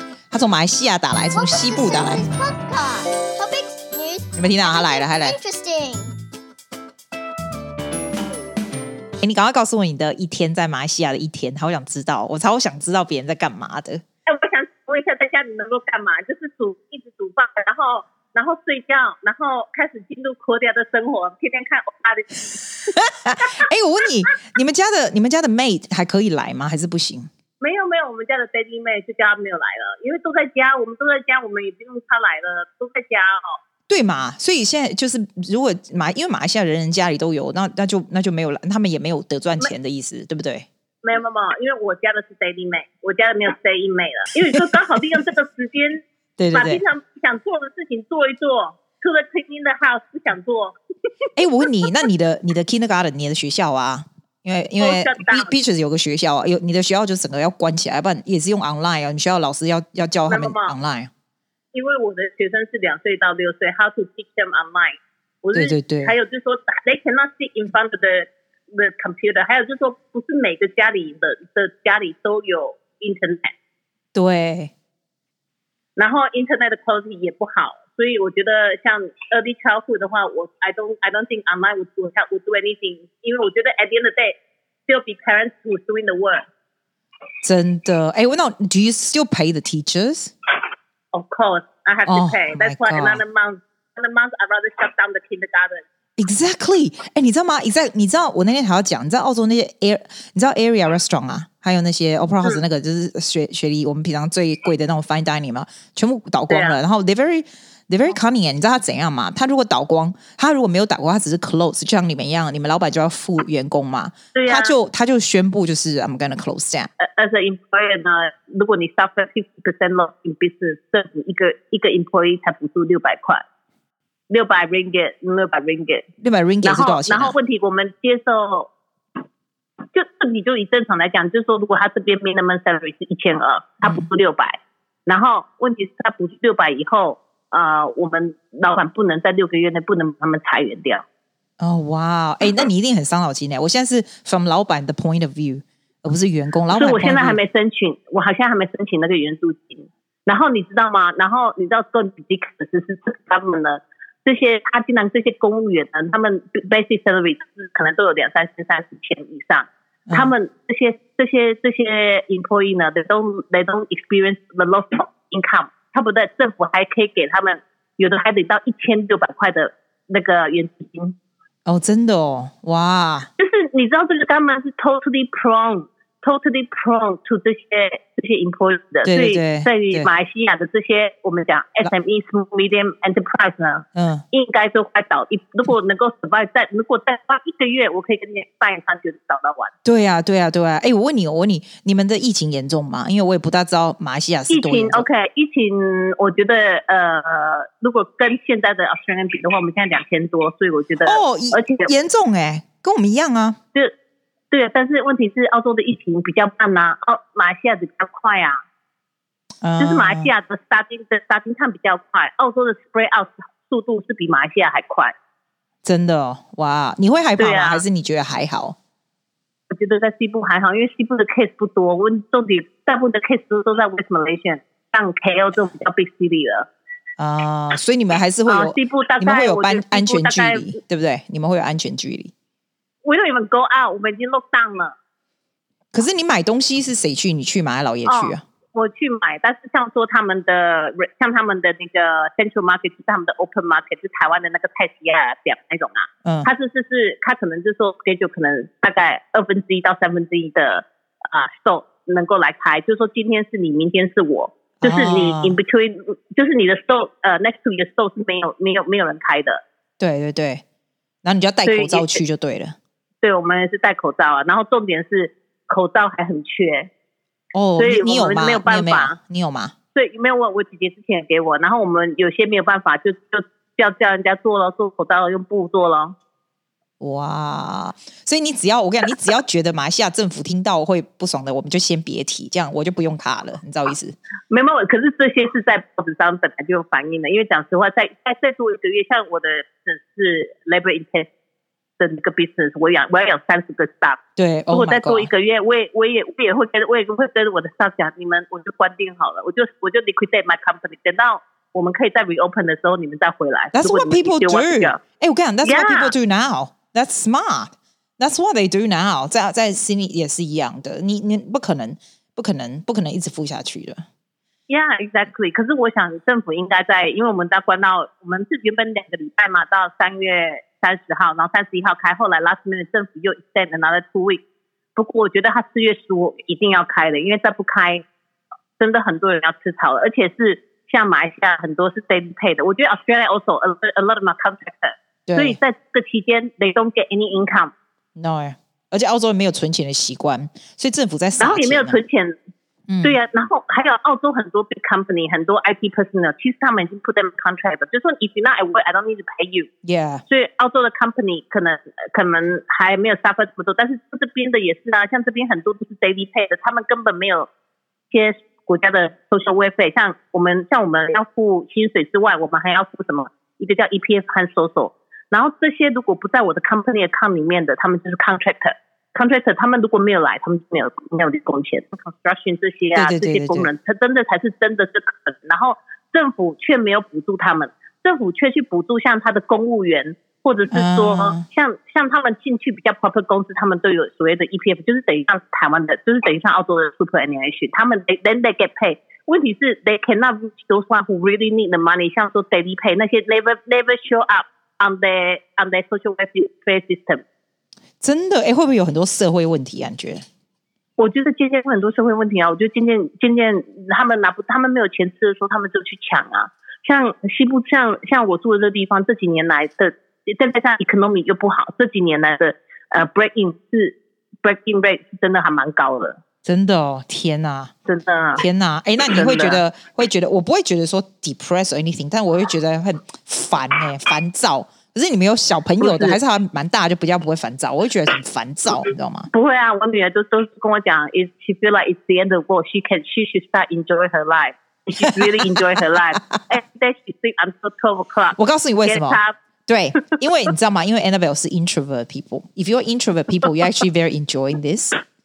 她从马来西亚打来，哎从西部打来。 Podcast topics news 你们听到她来了，她来。 interesting。哎，你赶快告诉我你的一天在马来西亚的一天，好想知道，我超想知道别人在干嘛的。哎，我想问一下，在家里能够干嘛？就是煮，一直煮饭，然后然后睡觉，然后开始进入阔掉的生活，天天看哦欧巴的。哎，我问你，你们家的你们家的 maid 还可以来吗？还是不行？没有没有，我们家的 baby 妹就叫她没有来了，因为都在家，我们都在家，我们也不用她来了，都在家哦。对嘛？所以现在就是，如果马因为马来西亚人人家里都有，那那就那就没有了，他们也没有得赚钱的意思，对不对？没有没有，没有因为我家的是 baby 妹，我家的没有 baby 妹了，因为就刚好利用这个时间， 对对把对平。常不想做的事情做一做，除了 cleaning the house 不想做，哎，我问你，那你的你的 kindergarten 你的学校啊？因为因为哦，shut down B Beaches 有个学校啊，有你的学校就整个要关起来，要不然也是用 online 啊。你学校老师要要教他们那么 online，因为我的学生是两岁到六岁，how to teach them online，我是对对对还有就是说 they cannot sit in front of the the computer，还有就是说不是每个家里的的家里都有 internet，对，然后 internet 的 quality 也不好，所以我觉得像 early childhood 的话，我 I don't I don't think online would do would do anything，因为我觉得 at the end of the day still be parents who's doing the work。真的。哎，我那 Do you still pay the teachers？ Of course, I have Oh to pay. my That's why God. another month, another month, I rather shut down the kindergarten. Exactly，哎，你知道吗？Exact，你知道我那天还要讲，你知道澳洲那些 air，你知道 area restaurant 啊，还有那些嗯 opera house 那个就是雪雪梨我们平常最贵的那种 fine dining 嘛，全部倒光了。对啊然后 they very they very cunning，你知道他怎样吗？他如果倒光，他如果没有倒光，他只是 close，就像你们一样，你们老板就要付员工嘛，对啊呀、他就他就宣布就是 I'm gonna close down。 as an employer 呢，如果你 suffer fifty percent loss in business，政府一个一个 employee 才补助六百块，六百 ringgit，六百 ringgit。六百 ringgit 然是多少后钱、然啊后？问题我们接受，就你就以正常来讲，就是说如果他这边 minimum salary 是一千二，他补助六嗯百，然后问题是他补助六百以后，呃，我们老板不能在六个月内不能把他们裁员掉。哦哇， 哎，那你一定很伤脑筋的。我现在是 from 老板的 point of view，而不是员工。老所板以我 point 现 of 在 view 还没申请，我好像还没申请那个援助金。然后你知道吗？然后你知道更 ridiculous 是这个他们呢，这些他竟然这些公务员呢，他们 basic salary 是可能都有两三千、三四千以上。嗯他们这些这些这些 employee 呢，they don't they don't experience the loss of income。差不多政府还可以给他们，有的还得到一千六百块的那个援助金。哦，真的哦，哇。就是你知道这个他们是 totally prone。Totally prone to 这些这些 employees 的，对对对所以在于对马来西亚的这些我们讲 SME small medium enterprise 呢，嗯，应该都快倒一。如果能够 survive 在，如果再花一个月，我可以跟你办一场，绝对找到完。对呀、对呀、对呀、哎，我问你，我问你，你们的疫情严重吗？因为我也不大知道马来西亚是疫多严情重。 OK，疫情我觉得呃，如果跟现在的 Australian 比的话，我们现在两千多，所以我觉得哦，而且严重哎、跟我们一样啊。就对，啊但是问题是澳洲的疫情比较慢呐、澳马来西亚比较快啊。嗯、就是马来西亚的 starting 的 starting time 比较快，澳洲的 spread out 速度是比马来西亚还快。真的哦，哇！你会害怕对吗？啊还是你觉得还好？我觉得在西部还好，因为西部的 case 不多，我们重点大部分的 case 都都在 West Malaysia，像 KL 这种比较 big city 了。啊、所以你们还是会啊有，，西部大你们会概有我觉安得安西部全大距概离，对不对？你们会有安全距离。 We don't even go out，我们已经 lock down 了。可是你买东西是谁去？你去吗？还是老爷去啊？我去买，但是像说他们的像他们的那个 Central Market，就是他们的 Open Market，就是台湾的那个菜市啊表那种啊，嗯，他就是是他可能就是说 schedule 可能大概二分之一到三分之一的啊 show 能够来开，就是说今天是你，明天是我，就是你啊 in between，、就是你的 show 呃 next to 你的 show 是没有没有没有人开的，对对对。然后你就要戴所以口罩也去就对了。对我们是戴口罩啊，然后重点是口罩还很缺，哦，所以你你我有们吗？没你有有办没有法？你有吗？所以没有问我姐姐之前也给我，然后我们有些没有办法就就叫叫人家做了做口罩了用布做了。哇！所以你只要我跟你讲，你只要觉得马来西亚政府听到会不爽的，我们就先别提，这样我就不用卡了，你知道意思？没有，没有可是这些是在报纸上本来就有反映的，因为讲实话，再再再多一个月，像我的是 labor intense，的那个 business，我养我要养三十个 staff。对， 如 oh 果 my 再做 God 一个月，我也我也我也会跟我也会跟我的 staff 讲，你们我就关店好了，我就我就 liquidate my company，等到我们可以再 reopen 的时候，你们再回来。 That's 如果 what 你们 people do. still want to go 哎、我跟你讲，That's what people Yeah. do now. That's smart. That's what they do now. 在在心里也是一样的。你你不可能，不可能，不可能一直付下去的。 Yeah, exactly. 可是我想政府应该在，因为我们在关到我们是原本两个礼拜嘛，到三月三十号，然后三十一号开，后来 last minute 政府又 extend another two weeks。不过我觉得他四月十五一定要开的，因为再不开，真的很多人要吃草了，而且是像马来西亚很多是 daily pay 的，我觉得 Australia also a, a lot of my contractor，所对以在这个期间 they don't get any income， ，no。而且澳洲人没有存钱的习惯，所以政府在撒钱、然啊。后也没有存钱，嗯，对呀、啊然后还有澳洲很多 big company，很多 IT personnel，其实他们已经 put them in contract，了就说 if you're not at work, I don't need to pay you。 ，yeah，所以澳洲的 company 可能可能还没有 suffer 这么多，但是这边的也是啊，像这边很多都是 daily pay 的，他们根本没有些国家的 social welfare，像我们像我们要付薪水之外，我们还要付什么？一个叫 EPF 和 social，然后这些如果不在我的 company account 里面的，他们就是 contractor。contractor 他们如果没有来，他们就没有没有领工钱。construction 这些啊，对对对这些工人，他真的才是真的是可能。然后政府却没有补助他们，政府却去补助像他的公务员，或者是说、嗯像像他们进去比较 proper 公司，他们都有所谓的 EPF，就是等于像台湾的，就是等于像澳洲的 superannuation，他们 they then they get paid。问题是 they cannot reach those one who really need the money，像说 daily pay 那些 never never show up on their on their social welfare system。真的，哎、会不会有很多社会问题、啊？你觉得？我觉得渐渐会很多社会问题啊，我觉得渐渐渐渐他们拿不，他们没有钱吃的时候，他们就去抢啊。像西部，像像我住的这地方，这几年来的，再加上 economy 又不好，这几年来的呃 break in 是 break in rate 是真的还蛮高的，真的哦，天哪、真的啊、 天呐，哎，那你真会的觉得会觉得我不会觉得说 depressed or anything，但我会觉得很烦哎、烦躁。可是你们有小朋友不的，是还是还蛮大，就比较不会烦躁。我会觉得很烦躁，你知道吗？不会啊，我女儿都都跟我讲，is she feel like it's the end of the world, she can she should start enjoy her life, she should really enjoy her life. Every day she sleep until twelve o'clock. 我告诉你为什 Get 么。 up. 对，因为你知道吗？因为 Annabelle 是 introvert people。If you're introvert people, you're actually very enjoying this，